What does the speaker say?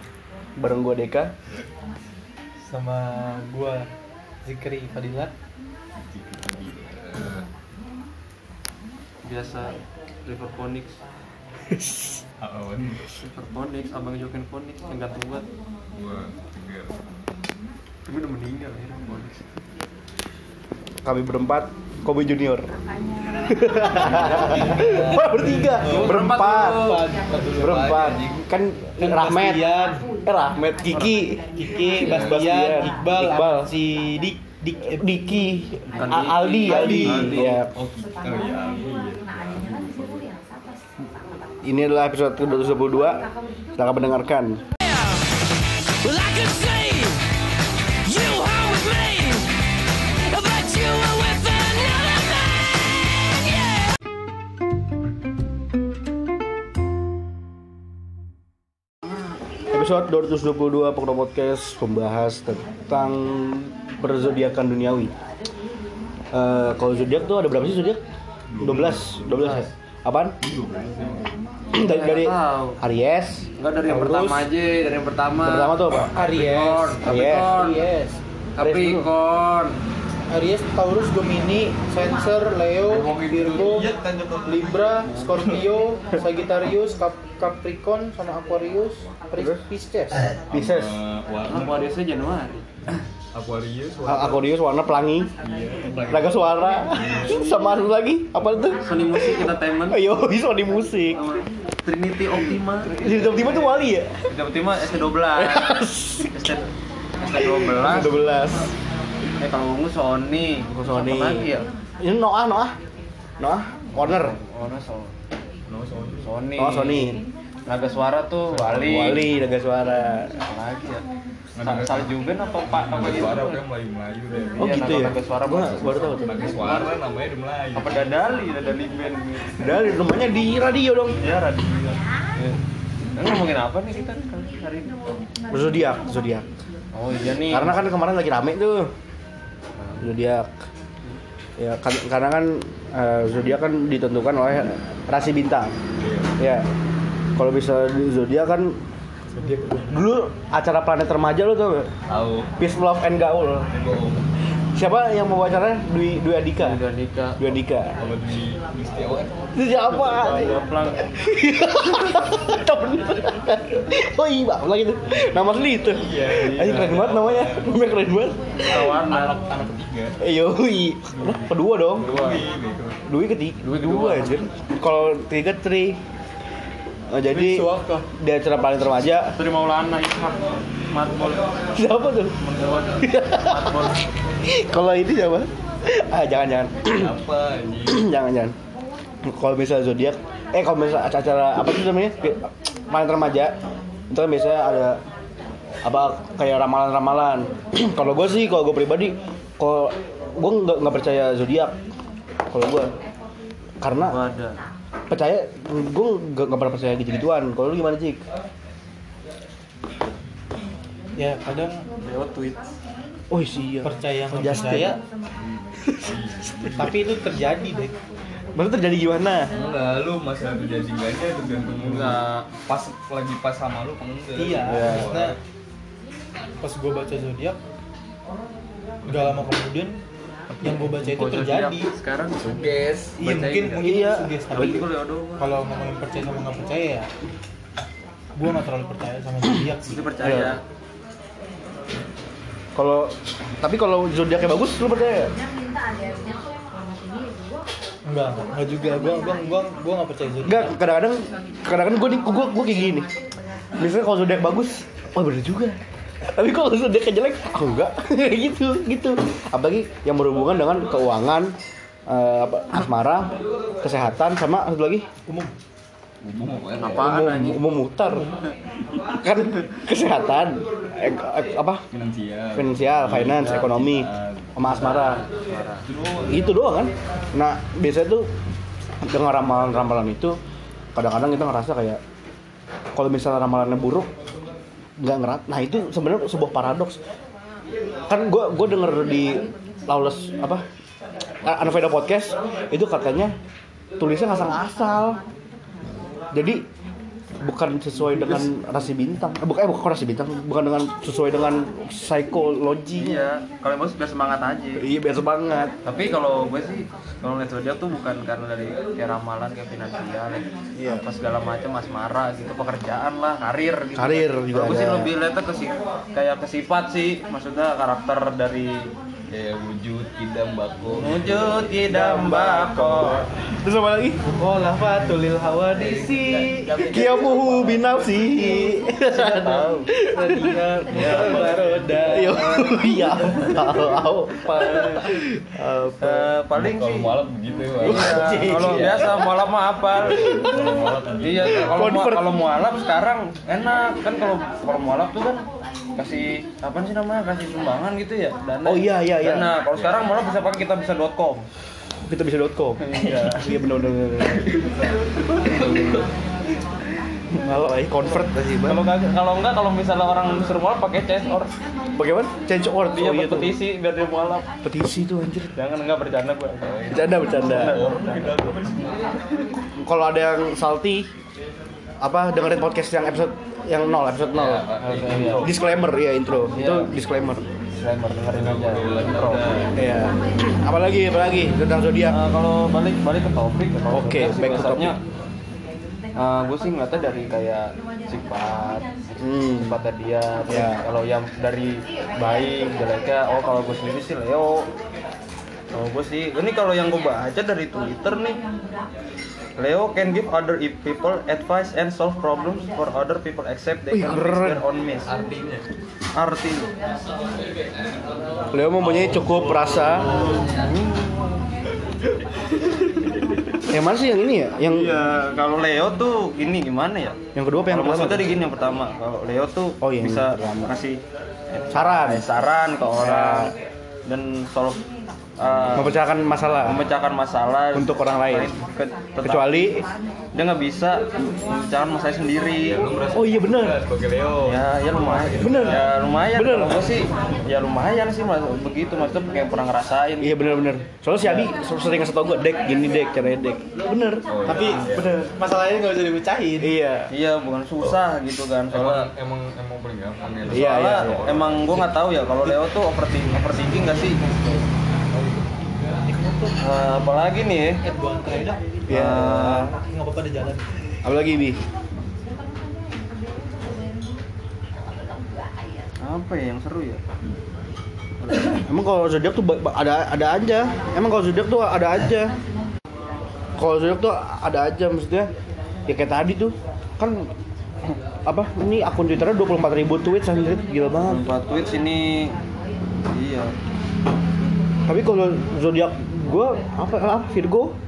Bareng gue Deka sama gua Zikri Fadilat biasa Liverphonics Awan Liverphonics abang Jokin Phonics yang ganteng banget gua juga tapi udah meninggal ya Liverphonics Kami berempat, Kobe Junior Wah bertiga, berempat Berempat, kan Dan Rahmat Bastian. Eh Rahmat, Kiki Kiki, Bastian, Bastian, Iqbal, Iqbal. sama si Dik, Dik, eh, Diki, Bukan A- Aldi, Diki. Aldi, Aldi. Ya. oh kita ya Ini adalah episode ke-222 Silahkan mendengarkan Well, I could see you home with me, but you were with another man. Yeah. Episode 222 Pokra Podcast membahas tentang perzodiakan duniawi. Eh, kalau zodiak tuh ada berapa sih zodiak? 12, 12 ya. Apaan? dari dari Iya, tahu. Aries. enggak dari yang Taurus. pertama aja dari yang pertama Pertama tuh apa? Aries, Aries. Capricorn Aries, Capricorn Aries, Taurus, Gemini, Cancer, Leo, Virgo, Libra, Scorpio, Sagittarius, Cap- Capricorn, sama Aquarius, Pris- Pisces. Pisces. warna aku Aries Januari Aquarius A- Aquarius warna pelangi, raga suara, sama satu lagi apa itu? Sony Music Entertainment Ayo, soal di musik. sama Trinity Optima Jadi tiba-tiba tuh wali ya? Trinity Optima ST12 ST- ST12 12. eh kalau nggak Sony Sony. Apa lagi ya Ini Noah, Noah. Noah, Warner. Oh, no, So- Sony. Noah Sony. Naga suara tuh Wali. Wali, raga suara. Apa lagi ya? Naga- Sal juga apa Pak apa gitu? suara kan Melayu Melayu deh Oh Iya, gitu ya? naga-naga suara Gua bagus. baru tahu tuh. Naga suara namanya di Melayu Apa Dadali, Dadali band. Dari rumahnya di radio dong. Ya radio. Nah, ngomongin apa nih kita hari ini? Zodiak, zodiak. Oh iya nih. Karena kan kemarin lagi rame tuh. Zodiak. Ya kan- karena kan eh, zodiak kan ditentukan oleh rasi bintang. Ya. Kalau bisa di zodiak kan dulu acara planet remaja lo tuh tahu Peace Love and Gaul. bohong Siapa yang mau acaranya? Dwi Dwi Adika. Udah nikah. Dwi Adika. kalau di Gusti Awan Itu siapa? Banyak pelang. Temen. Oh iya, Bang, lagi tuh. Nama asli itu. Iya, iya. Anjing keren banget namanya. Namanya keren banget. Tawanan. anak anak ketiga Eh, yoi. Nah, kedua dong. Dwi, gitu. Dwi ketiga. Dwi kedua. kedua anjir. Kalau tiga tri. Oh, jadi di acara paling remaja Dari Maulana Ishak Matbol. siapa tuh? Mendewan. Matbol. Kalau ini siapa? Ah, jangan jangan. apa ini jangan jangan. Kalau misalnya zodiak, eh kalau misalnya acara apa sih namanya? Paling remaja itu kan biasanya ada apa kayak ramalan-ramalan. kalau gue sih, kalau gue pribadi, kalau gue nggak nggak percaya zodiak. Kalau gue, karena Wadah. percaya gue nggak nggak pernah percaya gitu gituan. Kalau lu gimana cik? Ya, kadang Leo tweet. Oh iya. percaya nggak Justin. percaya, tapi itu terjadi deh. Maksudnya terjadi gimana? enggak lu masalah terjadi enggaknya tergantung lu Enggak. pas lagi pas sama lu apa enggak Iya, Iya. maksudnya pas gue baca zodiak, gak lama kemudian yang gue baca itu Oh, Bocah terjadi. siap. Sekarang suges Iya Bacain mungkin nggak? Iya. mungkin itu sugesti, tapi Berarti kalau Leo doang. kalau ngomongin percaya sama nggak percaya ya, gue nggak terlalu percaya sama zodiak sih. Itu Iya. percaya. Kalau tapi kalau zodiaknya bagus, lu percaya? nggak? Enggak, enggak juga. Gue gue gue gue nggak percaya zodiak. Enggak, kadang-kadang kadang-kadang gue nih gue gue kayak gini. Misalnya kalau zodiak bagus, oh bener juga. Tapi kalau zodiaknya jelek, aku enggak. gitu, gitu. Apalagi yang berhubungan dengan keuangan, eh, apa, asmara, kesehatan sama satu lagi Umum. Apaan umum, anjing? umum mutar. Kan kesehatan, eh, eh, apa? finansial Finansial, finance, ekonomi, sama asmara. itu doang kan nah biasanya tuh dengan ramalan-ramalan itu kadang-kadang kita ngerasa kayak kalau misalnya ramalannya buruk nggak ngerat nah itu sebenarnya sebuah paradoks kan gue gue denger di lawless apa Anveda podcast itu katanya tulisnya ngasal-ngasal Jadi bukan sesuai dengan rasi bintang. Eh, bukan eh, bukan rasi bintang, bukan dengan sesuai dengan psikologinya. Iya, kalau yang bagus biar semangat aja. Iya, biasa banget. Tapi kalau gue sih kalau ngeliat zodiak tuh bukan karena dari kayak ramalan kayak finansial ya. Iya. Apa segala macam asmara gitu, pekerjaan lah, karir gitu. Karir Kalau juga Gue sih ada. lebih lihatnya ke si- kayak ke sifat sih, maksudnya karakter dari ya wujud kidam bako wujud idam bako. Terus apa lagi? Olah fatulil hawadisi Kiyamuhu binafsihi. Sadia kan Baroda Yo, iya. Tahu. Apa? Eh, paling kalau sih malam begitu ya Bang. Iya, kalau Iya. biasa mualaf mah apal. iya, kalau mua- Convert. kalau mualaf sekarang enak kan kalau kalau mualaf tuh kan kasih apa sih namanya kasih sumbangan gitu ya dana. Oh, iya, iya, iya. Dana. Kalau sekarang mualaf bisa pakai kita bisa.com. Kita bisa .com. Iya. Iya benar benar. Kalau lagi convert tadi, Kalau Bang. kagak- kalau enggak kalau misalnya orang suruh mualaf pakai CS or Bagaimana? Change order oh, iya dia tuh. berpetisi biar dia mualaf. Petisi tuh anjir. Jangan enggak bercanda gue. Bercanda bercanda. Kalau ada yang salty apa dengerin podcast yang episode yang nol episode nol Iya. disclaimer ya intro itu disclaimer Disclaimer dengerin aja. Intro. ya apalagi apalagi tentang zodiak Eh, kalau balik balik ke topik ya, kalau Oke, zodiak sih back to dasarnya, eh, gue sih ngeliatnya dari kayak sifat Hmm. sifatnya dia terus Ya. kalau yang dari baik jeleknya oh kalau gue sendiri sih Leo kalau gue sih ini kalau yang gue baca dari Twitter nih Leo can give other i- people advice and solve problems for other people except they Wih, can keren. fix their own mess. artinya Artinya. Leo mempunyai cukup rasa. Hmm. yang mana sih yang ini ya? Yang Iya, kalau Leo tuh gini gimana ya? yang kedua apa yang Kalau maksudnya pertama? tadi gini yang pertama, kalau Leo tuh Oh, iya, yang bisa pertama. ngasih Saran, saran ke orang Ya. dan solve uh, memecahkan masalah memecahkan masalah untuk orang lain. Ke- tetap- Kecuali dia nggak bisa memecahkan masalah Ya, sendiri. Oh iya benar. sebagai Leo Ya, ya lumayan. Bener. Ya lumayan. Bener. Kalau gua sih, ya lumayan sih mas. Begitu maksudnya kayak pernah ngerasain. Iya benar-benar. Soalnya si Adi sering ngasih tau gue, dek gini dek, caranya dek. Bener. Oh, Tapi bener Masalahnya nggak bisa dipecahin Iya. Iya, bukan susah gitu kan. emang Soalnya emang emang paling gampang ya Iya, Soalnya iya, iya. emang gue nggak tahu ya kalau Leo tuh overthinking, overthinking gak sih? Eh, apalagi nih, Eh, gua antar aja dah. Iya. Eh, Nggak apa-apa di jalan Apalagi bi? apa ya yang seru ya? Emang kalau zodiak tuh ba- ba- ada ada aja. Emang kalau zodiak tuh ada aja. Kalau zodiak tuh ada aja maksudnya. Ya kayak tadi tuh kan apa ini akun twitternya 24.000 ribu tweet anjir gila banget Buat tweet sini, iya, tapi kalau zodiak gua apa apa Virgo